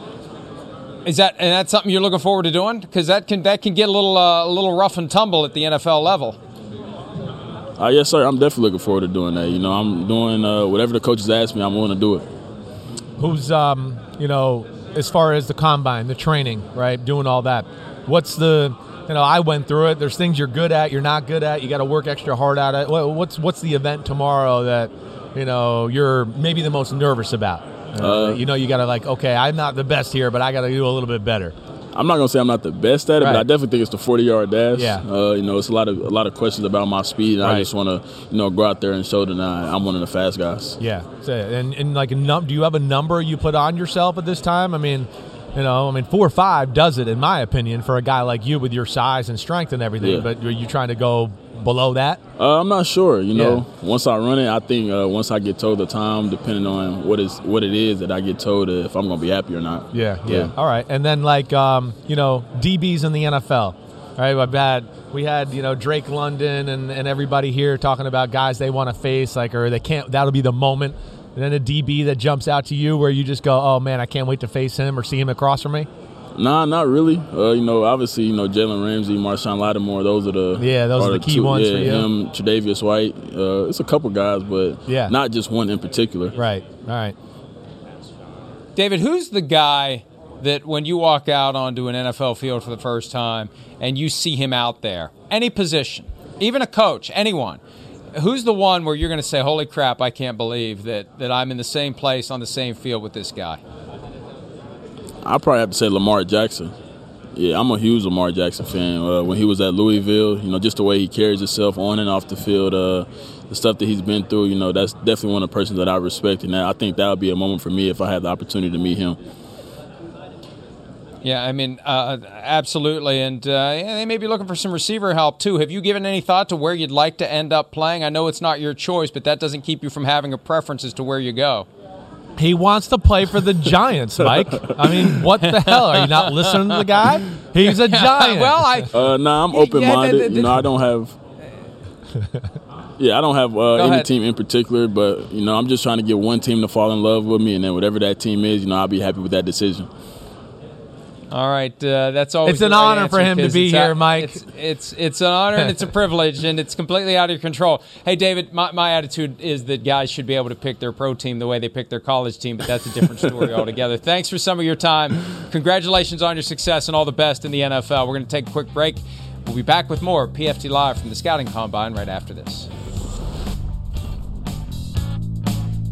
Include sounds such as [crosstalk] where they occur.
Is that and that's something you're looking forward to doing? Because that can that can get a little uh, a little rough and tumble at the NFL level. Uh, yes, sir. I'm definitely looking forward to doing that. You know, I'm doing uh, whatever the coaches ask me. I'm willing to do it. Who's um you know as far as the combine, the training, right, doing all that. What's the you know I went through it. There's things you're good at, you're not good at. You got to work extra hard at it. What's what's the event tomorrow that you know you're maybe the most nervous about? Uh, you know, you got to like, okay, I'm not the best here, but I got to do a little bit better. I'm not gonna say I'm not the best at it, Right. but I definitely think it's the 40 yard dash. Yeah. Uh, you know, it's a lot of a lot of questions about my speed, and Right. I just want to you know go out there and show that I'm one of the fast guys. Yeah, So, and and like num- do you have a number you put on yourself at this time? I mean, you know, I mean, four or five does it in my opinion for a guy like you with your size and strength and everything. Yeah. But are you trying to go below that? Uh, I'm not sure. You know, once I run it, I think uh, once I get told the time, depending on what is what it is that I get told, uh, if I'm gonna be happy or not. Yeah, yeah. All right, and then like um, you know, DBs in the NFL. All right, I've had we had you know Drake London and, and everybody here talking about guys they want to face, like or they can't. That'll be the moment. And then a DB that jumps out to you where you just go, oh man, I can't wait to face him or see him across from me. Nah, not really. Uh, you know, obviously, you know Jalen Ramsey, Marshon Lattimore. Those are the Yeah, those are the key two- ones Yeah, for you. him, Tre'Davious White. Uh, it's a couple guys, but Yeah. not just one in particular. Right. All right. David, who's the guy that when you walk out onto an NFL field for the first time and you see him out there, any position, even a coach, anyone, who's the one where you're going to say, "Holy crap, I can't believe that that I'm in the same place on the same field with this guy"? I probably have to say Lamar Jackson. Yeah, I'm a huge Lamar Jackson fan. Uh, when he was at Louisville, you know, just the way he carries himself on and off the field, uh, the stuff that he's been through, you know, that's definitely one of the persons that I respect, and I think that would be a moment for me if I had the opportunity to meet him. Yeah, I mean, uh, absolutely, and uh, they may be looking for some receiver help too. Have you given any thought to where you'd like to end up playing? I know it's not your choice, but that doesn't keep you from having a preference as to where you go. He wants to play for the [laughs] Giants, Mike. I mean, what the hell? Are you not listening to the guy? He's a [laughs] Giant. well, I Uh, nah, I'm open minded. you know, I don't have. Yeah, I don't have uh, any ahead. team in particular, but you know, I'm just trying to get one team to fall in love with me, and then whatever that team is, you know, I'll be happy with that decision. All right, uh, that's always It's an right honor for him to be here, out- Mike. It's, it's it's an honor and it's a [laughs] privilege, and it's completely out of your control. Hey, David, my, my attitude is that guys should be able to pick their pro team the way they pick their college team, but that's a different story [laughs] altogether. Thanks for some of your time. Congratulations on your success and all the best in the NFL. We're going to take a quick break. We'll be back with more PFT Live from the Scouting Combine right after this.